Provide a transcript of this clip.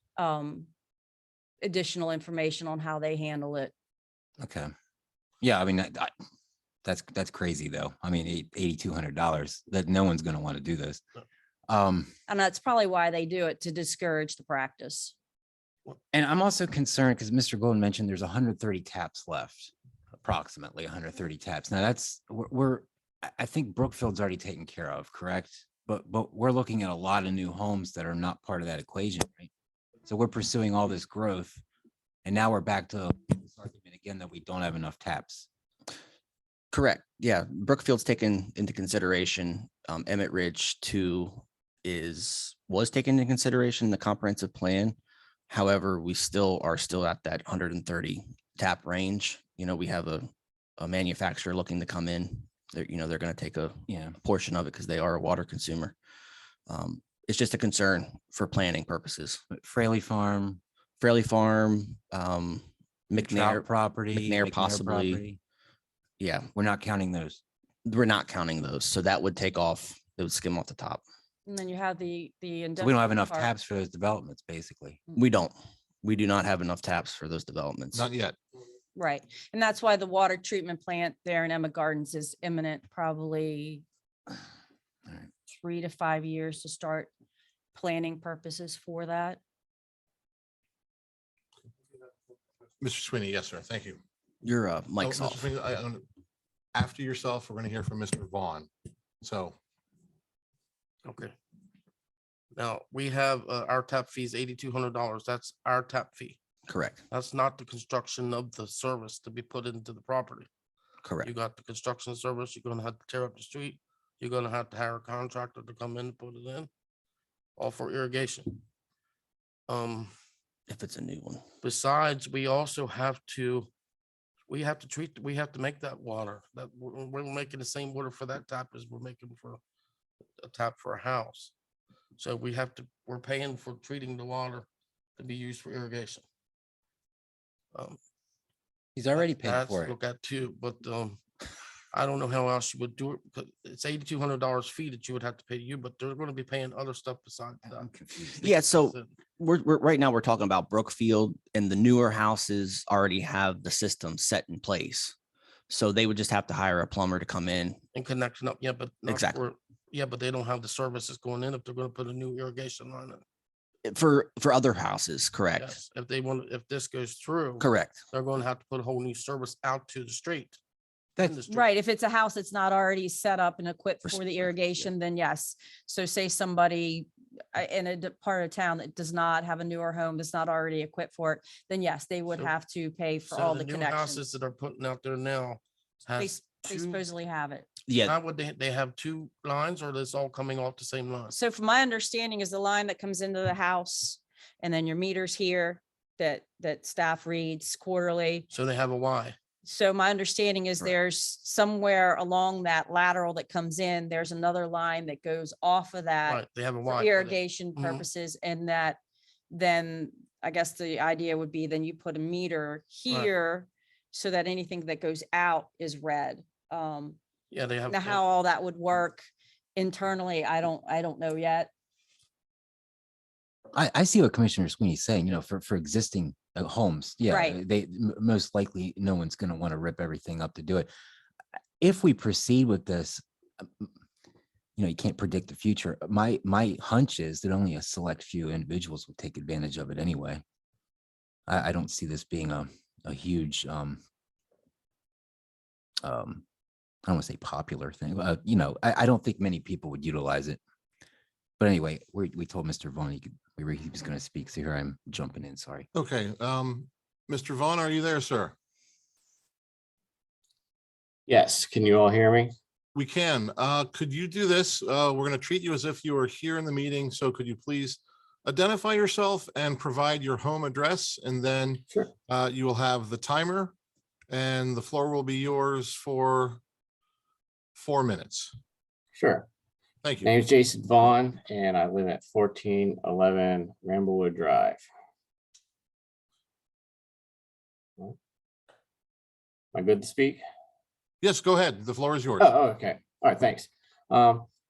um, additional information on how they handle it. Okay. Yeah, I mean, that, I- that's, that's crazy though. I mean, eight- $8,200 that no one's going to want to do this. Um, And that's probably why they do it to discourage the practice. and I'm also concerned because Mr. Golden mentioned there's 130 taps left, approximately 130 taps. Now that's, we're- we're, I- I think Brookfield's already taken care of, correct? But, but we're looking at a lot of new homes that are not part of that equation, right? So we're pursuing all this growth and now we're back to this argument again that we don't have enough taps. Correct. Yeah. Brookfield's taken into consideration. Um, Emmett Ridge two is, was taken into consideration in the comprehensive plan. However, we still are still at that hundred and thirty tap range. You know, we have a, a manufacturer looking to come in. They're, you know, they're going to take a Yeah. portion of it because they are a water consumer. Um, it's just a concern for planning purposes. But Fraley Farm, Fraley Farm, um, McNair McNair, property. McNair possibly. property. yeah, We're not counting those. we're not counting those. So that would take off, it would skim off the top. And then you have the, the. So we don't industrial have enough park. tabs for those developments, basically. We don't. We do not have enough taps for those developments. Not yet. Right. And that's why the water treatment plant there in Emma Gardens is imminent, probably Alright. three to five years to start planning purposes for that. Mr. Sweeney, yes, sir. Thank you. Your uh, Oh, mic's Mr. off. Sweeney, I- I don't- After yourself, we're going to hear from Mr. Vaughn. So Okay. Now, we have, uh, our tap fees eighty-two hundred dollars. That's our tap fee. Correct. That's not the construction of the service to be put into the property. You Correct. got the construction service, you're gonna have to tear up the street, you're gonna have to hire a contractor to come in and put it in. All for irrigation. Um, If it's a new one. besides, we also have to, we have to treat, we have to make that water, that, we're, we're making the same water for that tap as we're making for a tap for a house. So we have to, we're paying for treating the water to be used for irrigation. Um, He's already paid that's for it. Look at too, but, um, I don't know how else you would do it, because it's eighty-two hundred dollars fee that you would have to pay to you, but they're gonna be paying other stuff besides that. I'm confused. Yeah, so So- we're, we're right now we're talking about Brookfield and the newer houses already have the system set in place. So they would just have to hire a plumber to come in. and connection up, yeah, but. not Exactly. for- Yeah, but they don't have the services going in if they're gonna put a new irrigation line in. eh, For for other houses, correct? Yes, If they want, if this goes through. Correct. They're gonna have to put a whole new service out to the street. in the That's, street. Right. If it's a house that's not already set up and equipped For for the something, yeah. irrigation, then yes. So say somebody uh, in a d- part of town that does not have a newer home, that's not already equipped for it, then yes, they would So- have to pay for So all the new connections. Houses that are putting out there now. They Has s- they two, supposedly have it. Yeah, how would they, they have two lines or this all coming off the same line? So from my understanding is the line that comes into the house and then your meters here that, that staff reads quarterly. So they have a Y. So my understanding is Correct. there's somewhere along that lateral that comes in, there's another line that goes off of that Right, they have a for Y. for that. Uh, irrigation Mhm. purposes and that then I guess the idea would be then you put a meter Right. here so that anything that goes out is red. Um, Yeah, they have. now they- how all that Mm. would work internally, I don't, I don't know yet. I, I see what Commissioner Sweeney's saying, you know, for, for existing uh, homes, yeah, Right. they, m- most likely, no one's going to want to rip everything up to do it. If we proceed with this, um, you know, you can't predict the future. Uh, My, my hunch is that only a select few individuals will take advantage of it anyway. I, I don't see this being a, a huge, um, um, I don't want to say popular thing, uh, you know, I, I don't think many people would utilize it. But anyway, we, we told Mr. Vaughn he could we were, he was going to speak. So here I'm jumping in. Sorry. Okay, um, Mr. Vaughn, are you there, sir? Yes, can you all hear me? We can. Uh, Could you do this? Uh, We're going to treat you as if you were here in the meeting, so could you please identify yourself and provide your home address, and then Sure. uh, you will have the timer, and the floor will be yours for four minutes. Sure. Thank My you. name is Jason Vaughn and I live at fourteen eleven Ramblewood Drive. Am I good to speak? Yes, go ahead. The floor is yours. Oh, oh, okay. All right, thanks. Um,